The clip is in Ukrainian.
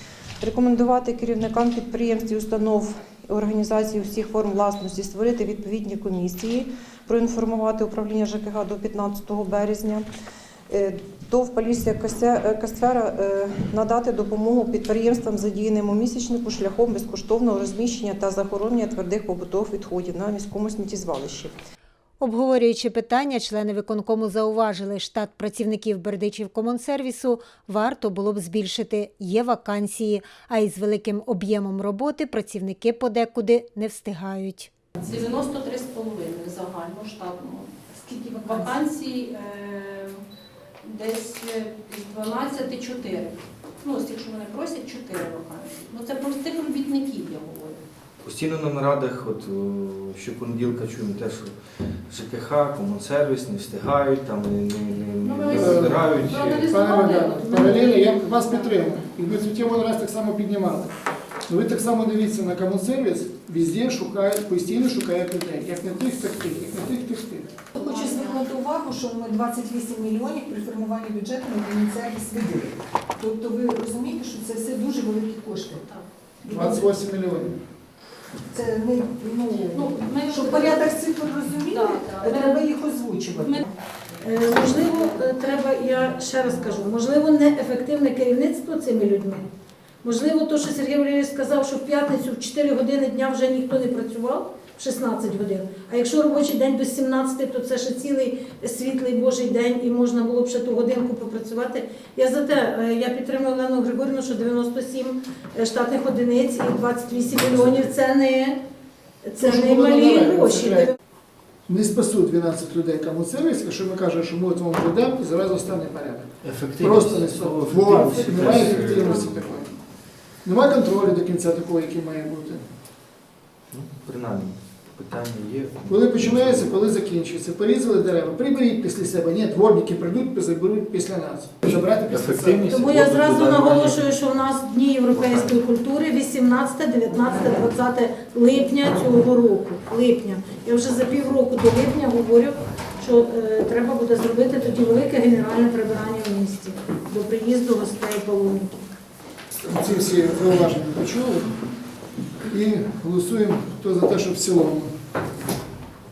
рекомендувати керівникам підприємств і установ і організацій усіх форм власності створити відповідні комісії, проінформувати управління ЖКГ до 15 березня. До ТОВ Полісся Кася- Касфера е, надати допомогу підприємствам, задіяним у місячнику шляхом безкоштовного розміщення та захоронення твердих побутових відходів на міському сміттєзвалищі. Обговорюючи питання, члени виконкому зауважили, штат працівників Бердичівкомунсервісу варто було б збільшити. Є вакансії, а із великим об'ємом роботи працівники подекуди не встигають. 93,5 загально штатного. Скільки Вакансій е, десь е, з 12 4. Ну, ось якщо вони просять 4 вакансії. Ну це про цих робітників я говорю. Постійно на нарадах, от щопонеділка чуємо те, що ЖКХ, комунсервіс не встигають, там не, не, Ну, не, не. Пане Богдане, паралельно я вас підтримую. І ми цю тему раз так само піднімали. Ну, ви так само дивіться на комунсервіс, везде шукають, постійно шукають людей. Як не тих, так тих, як не тих, так тих. Хочу звернути увагу, що ми 28 мільйонів при формуванні бюджету на комунсервіс виділили. Тобто ви розумієте, що це все дуже великі кошти. 28 мільйонів. Це не ну, Ну, ми щоб порядок цифр розуміти, да, так. треба їх озвучувати. Ми- Е, Можливо, е, треба, я ще раз кажу, можливо, неефективне керівництво цими людьми. Можливо, то, що Сергій Валерійович сказав, що в п'ятницю в 4 години дня вже ніхто не працював, 16 годин. А якщо робочий день до 17, то це ще цілий світлий Божий день і можна було б ще ту годинку попрацювати. Я за те, е, я підтримую Олену Григорівну, що 97 штатних одиниць і 28 мільйонів це не, це не малі гроші. Не спасуть 12 людей комунсервіс, якщо ми кажемо, що ми от вам ведемо і зразу стане порядок. Ефективність. Просто не Слово Немає ефективності е, такої. Немає контролю до кінця такого, який має бути. Ну, принаймні, питання є. Коли починається, коли закінчується. Порізали дерева, приберіть після себе. Ні, дворники прийдуть, заберуть після нас. Забрати після себе. Тому я зразу наголошую, що в нас дні європейської культури 18, 19, 20 липня цього року. Липня. Я вже за півроку до липня говорю, що е, треба буде зробити тоді велике генеральне прибирання в місті до приїзду гостей паломників. Ці всі зауваження почули. І голосуємо, хто за те, що в цілому.